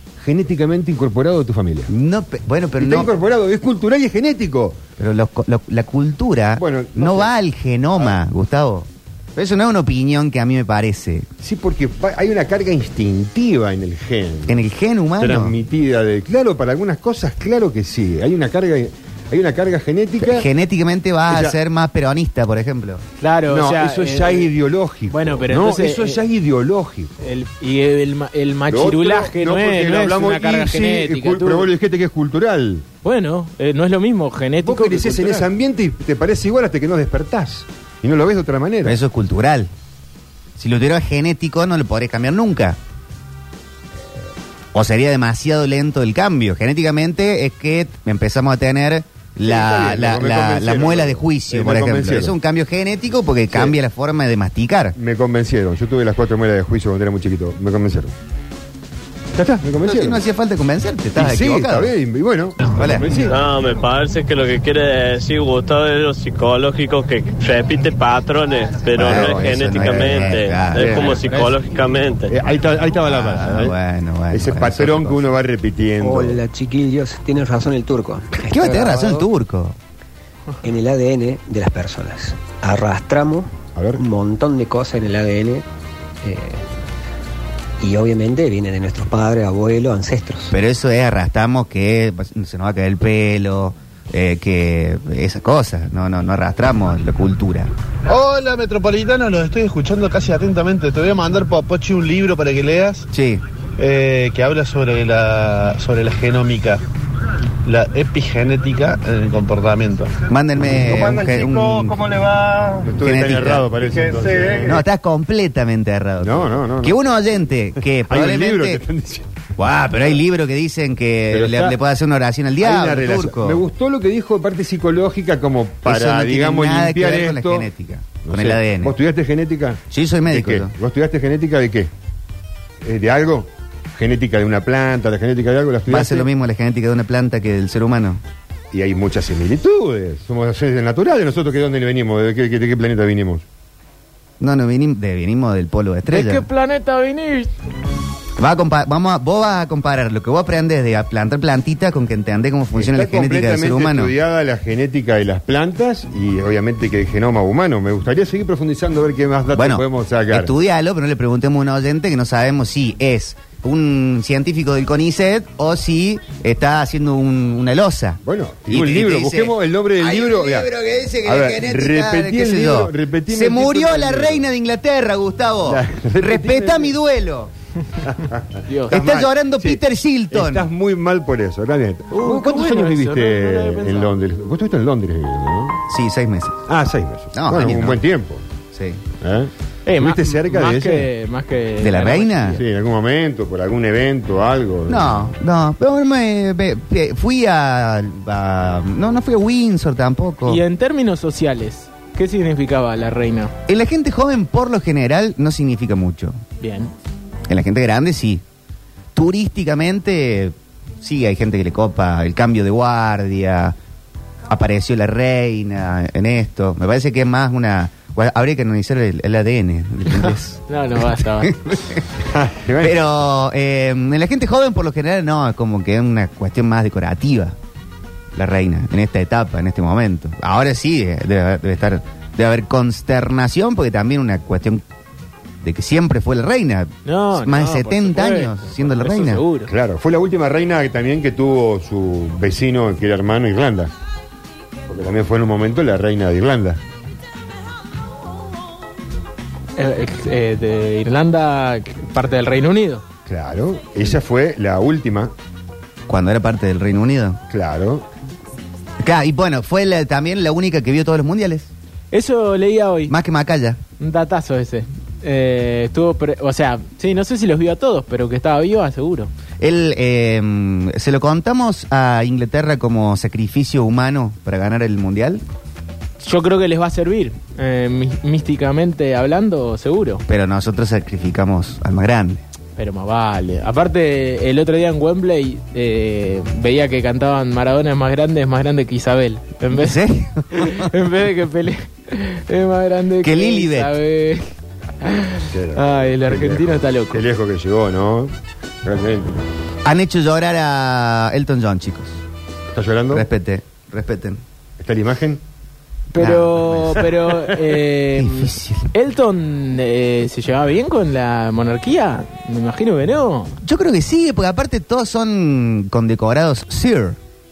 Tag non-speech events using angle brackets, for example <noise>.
genéticamente incorporado de tu familia. No, pe- bueno, pero Está no. incorporado, es cultural y es genético. Pero los co- lo- la cultura Bueno, no, no sé. Ah. va al genoma, Gustavo. Pero eso no es una opinión que a mí me parece. Sí, porque va- hay una carga instintiva en el gen. En el gen humano, transmitida de. Claro, para algunas cosas, claro que sí. Hay una carga, hay una carga genética. genéticamente vas a Ella- ser más peronista, por ejemplo. Claro, no, o sea, eso eh, ya es ideológico. bueno, pero no, entonces, eso ya eh, es ideológico. El, y el, ma- el Lo otro, machirulaje no, porque es, lo no es hablamos- una carga y sí, es genética. cul- tú. pero vos lo dijiste que es cultural. Bueno, eh, no es lo mismo Vos genético. que creces en cultural. ese ambiente y te parece igual hasta que no despertás. Y no lo ves de otra manera. Pero eso es cultural. Si lo tuviera genético, no lo podrías cambiar nunca. O sería demasiado lento el cambio. Genéticamente es que empezamos a tener está la, bien, no, me la- la- convencieron. la muela de Eh, juicio, me por ejemplo. convencieron. Es un cambio genético porque cambia la forma de masticar. Me convencieron. Yo tuve las cuatro muelas de juicio cuando era muy chiquito. Me convencieron. Ya está, me No, convencieron. no hacía falta convencerte, estabas Y sí, está equivocado. bien. Y bueno, Hola. me convencí. No, me parece que lo que quiere decir Gustavo es lo psicológico que repite patrones, pero Bueno, no eso es genéticamente, no es- es, claro. como Bien. psicológicamente. Eh, ahí, está- ahí estaba la masa. Ah, ¿eh? bueno, bueno, Ese bueno, patrón esas que uno va repitiendo. Hola chiquillos, tienes razón el turco. ¿Qué va a tener Está razón el grabado turco? En el ADN de las personas. Arrastramos A ver. un montón de cosas en el ADN eh, y obviamente vienen de nuestros padres, abuelos, ancestros. Pero eso es arrastramos que se nos va a caer el pelo, eh, que esas cosas. No, no, no arrastramos la cultura. Hola Metropolitano, los estoy escuchando casi atentamente. Te voy a mandar Papochi un libro para que leas Sí. eh, que habla sobre la, sobre la genómica, la epigenética en el comportamiento. Mándenme un, Eh, ge- un- le va? Estuve tan Genetista. errado, parece. entonces. ¿eh? No, estás completamente errado. No, no, no, Que no. <laughs> un oyente que Hay un probablemente... libro que están diciendo. Guau, pero hay libros que dicen que Pero le, está- le puede hacer una oración al Hay una diablo, relación. turco. Me gustó lo que dijo parte psicológica como Eso para, no tiene digamos, nada que limpiar ver con la esto. genética, No con sé, el ADN. ¿Vos estudiaste genética? Sí, soy médico ¿De qué? yo. ¿Vos estudiaste genética de qué? Eh, ¿De algo? ¿Genética de una planta? ¿La genética de algo? ¿La Va a estudiaste? ser lo mismo la genética de una planta que del ser humano. Y hay muchas similitudes. Somos seres naturales nosotros. ¿De dónde venimos? ¿De qué, de qué planeta vinimos? No, no, vinim- de- vinimos del polo de ¿De estrella. qué planeta viniste? Va a compa- vamos a, vos vas a comparar lo que vos aprendes de plantar plantitas con que entendés cómo funciona Está la genética del ser completamente humano. estudiada la genética de las plantas y obviamente que el genoma humano. Me gustaría seguir profundizando a ver qué más datos Bueno, podemos sacar. estudialo, pero no le preguntemos a un oyente que no sabemos si es un científico del CONICET o si está haciendo un- una losa. Bueno, Y digo te- el te libro, dice, busquemos el nombre del "Hay un libro. mirá. libro que dice que A la ver, genética, repetí qué el sé yo". libro, repetí Se el título murió del la libro. reina de Inglaterra, Gustavo. La- <laughs> Respeta repetime- mi duelo. Dios. Estás Está mal. llorando Sí. Peter Shilton. Estás muy mal por eso, realmente. Uh, qué ¿Cuántos bueno años eso, viviste no- no lo había pensado. en Londres? Vos estuviste en Londres, ¿no? Sí, seis meses. Ah, seis meses. No, bueno, años un no. buen tiempo. Sí. ¿eh? Eh, ¿Estuviste más- cerca de más ese? que- más que ¿De la reina? Sí, en algún momento, por algún evento, algo. No, no, pero me, me- me- fui a, a- No, no fui a Windsor tampoco. Y en términos sociales, ¿qué significaba la reina? En la gente joven, por lo general, no significa mucho. Bien. En la gente grande, sí. Turísticamente, sí, hay gente que le copa el cambio de guardia. Apareció la reina en esto. Me parece que es más una. bueno, habría que analizar el, el ADN. del inglés. No, no <laughs> basta. basta. Y bueno, Pero eh, en la gente joven, por lo general, no, es como que es una cuestión más decorativa. La reina, en esta etapa, en este momento. Ahora sí, eh, debe, haber- debe estar, debe haber consternación, porque también una cuestión de que siempre fue la reina. No, Más no, de por 70 supuesto, años siendo la eso reina. Seguro. Claro, fue la última reina que también que tuvo su vecino, que era hermano, Irlanda. Porque también fue en un momento la reina de Irlanda. Eh, eh, de Irlanda, parte del Reino Unido. Claro, ella fue la última, Cuando era parte del Reino Unido. claro. Claro, y bueno, fue la- también la única que vio todos los mundiales. Eso leía hoy. Más que Macaya. Un datazo ese. Eh, estuvo, pre- o sea, sí, no sé si los vio a todos, pero que estaba viva, seguro. Él, eh, ¿se lo contamos a Inglaterra como sacrificio humano para ganar el mundial? Yo creo que les va a servir, eh, mí- místicamente hablando, seguro. Pero nosotros sacrificamos al más grande. Pero más vale. Aparte, el otro día en Wembley eh, veía que cantaban Maradona es más grande, es más grande que Isabel. En vez, ¿En serio? <laughs> en vez de que Pelé es más grande Que Lilibet. Isabel. Ay, Ah, el argentino está loco. Qué lejos que llegó, ¿no? Realmente. Han hecho llorar a Elton John, chicos. ¿Está llorando? Respete, respeten. ¿Está la imagen? Pero, <laughs> pero, eh, Qué Ah, difícil. Elton eh, se llevaba bien con la monarquía. Me imagino que no. Yo creo que sí, porque aparte todos son condecorados Sir.